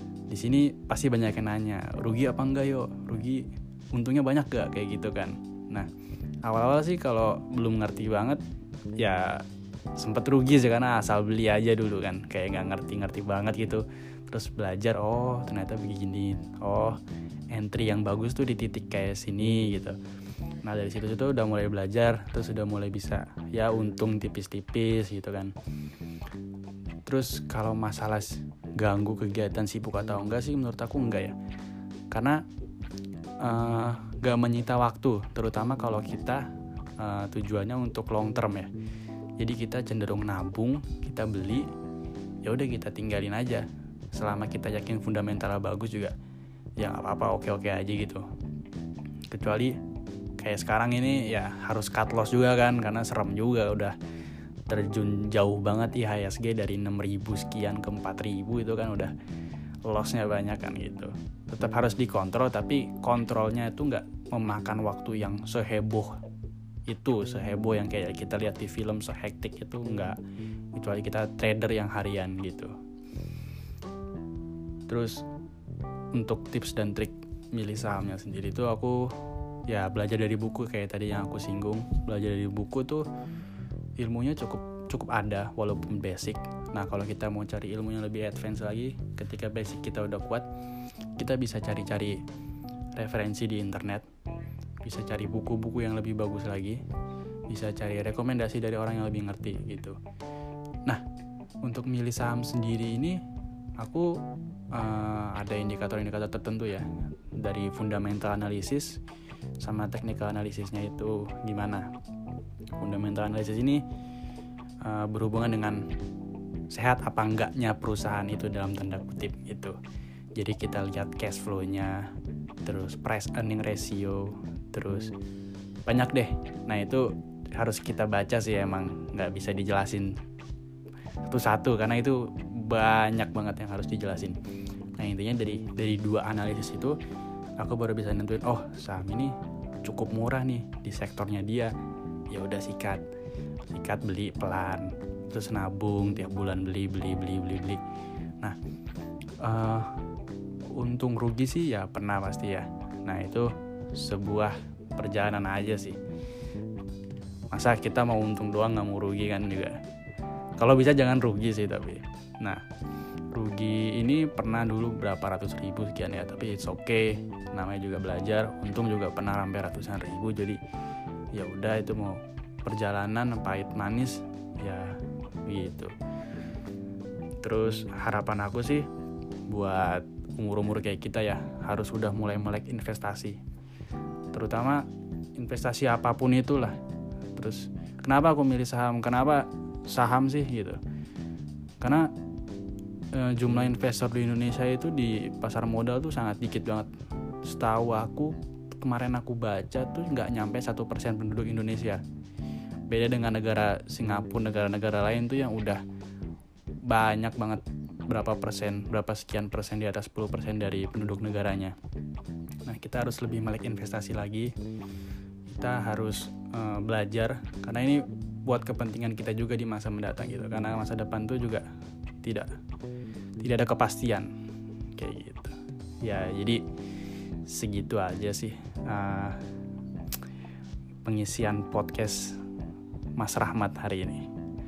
di sini pasti banyak yang nanya, rugi apa enggak yo? Rugi, untungnya banyak gak kayak gitu kan? Nah awal-awal sih kalau belum ngerti banget, ya sempet rugi sih karena asal beli aja dulu kan, kayak nggak ngerti-ngerti banget gitu. Terus belajar, oh ternyata begini, oh entry yang bagus tuh di titik kayak sini gitu. Nah dari situ situ udah mulai belajar terus udah mulai bisa ya untung tipis-tipis gitu kan. Terus kalau masalah ganggu kegiatan sibuk atau enggak sih menurut aku enggak ya. Karena uh, gak menyita waktu terutama kalau kita uh, tujuannya untuk long term ya. Jadi kita cenderung nabung kita beli ya udah kita tinggalin aja selama kita yakin fundamentalnya bagus juga ya nggak apa-apa oke-oke aja gitu. Kecuali kayak sekarang ini ya harus cut loss juga kan karena serem juga udah terjun jauh banget IHSG dari 6000 sekian ke 4000 itu kan udah lossnya banyak kan gitu. Tetap harus dikontrol tapi kontrolnya itu nggak memakan waktu yang seheboh itu seheboh yang kayak kita lihat di film sehektik itu nggak. Kecuali kita trader yang harian gitu terus untuk tips dan trik milih sahamnya sendiri itu aku ya belajar dari buku kayak tadi yang aku singgung. Belajar dari buku tuh ilmunya cukup cukup ada walaupun basic. Nah kalau kita mau cari ilmu yang lebih advance lagi ketika basic kita udah kuat kita bisa cari-cari referensi di internet. Bisa cari buku-buku yang lebih bagus lagi. Bisa cari rekomendasi dari orang yang lebih ngerti gitu. Nah untuk milih saham sendiri ini aku uh, ada indikator-indikator tertentu ya dari fundamental analisis sama technical analisisnya itu gimana. Fundamental analisis ini uh, berhubungan dengan sehat apa enggaknya perusahaan itu dalam tanda kutip gitu. Jadi kita lihat cash flow-nya terus price earning ratio terus banyak deh. Nah itu harus kita baca sih emang nggak bisa dijelasin satu-satu karena itu banyak banget yang harus dijelasin. Nah intinya dari dari dua analisis itu aku baru bisa nentuin oh saham ini cukup murah nih di sektornya dia. Ya udah sikat. Sikat beli pelan terus nabung tiap bulan beli beli beli beli beli. Nah uh, untung rugi sih ya pernah pasti ya. Nah itu sebuah perjalanan aja sih. Masa kita mau untung doang nggak mau rugi kan juga kalau bisa jangan rugi sih tapi. Nah rugi ini pernah dulu berapa ratus ribu sekian ya tapi it's okay. Namanya juga belajar untung juga pernah sampai ratusan ribu. Jadi ya udah itu mau perjalanan pahit manis ya gitu. Terus harapan aku sih buat umur-umur kayak kita ya harus udah mulai melek investasi. Terutama investasi apa pun itulah. Terus kenapa aku milih saham? Kenapa saham sih gitu karena Eh, jumlah investor di Indonesia itu di pasar modal tuh sangat dikit banget. Setahu aku kemarin aku baca tuh nggak nyampe satu persen penduduk Indonesia. Beda dengan negara Singapura, negara-negara lain tuh yang udah banyak banget berapa persen, berapa sekian persen di atas 10 persen dari penduduk negaranya. Nah kita harus lebih melek investasi lagi. Kita harus uh, belajar karena ini buat kepentingan kita juga di masa mendatang gitu. Karena masa depan tuh juga tidak tidak ada kepastian. Kayak gitu. Ya jadi segitu aja sih uh, pengisian podcast Mas Rahmat hari ini.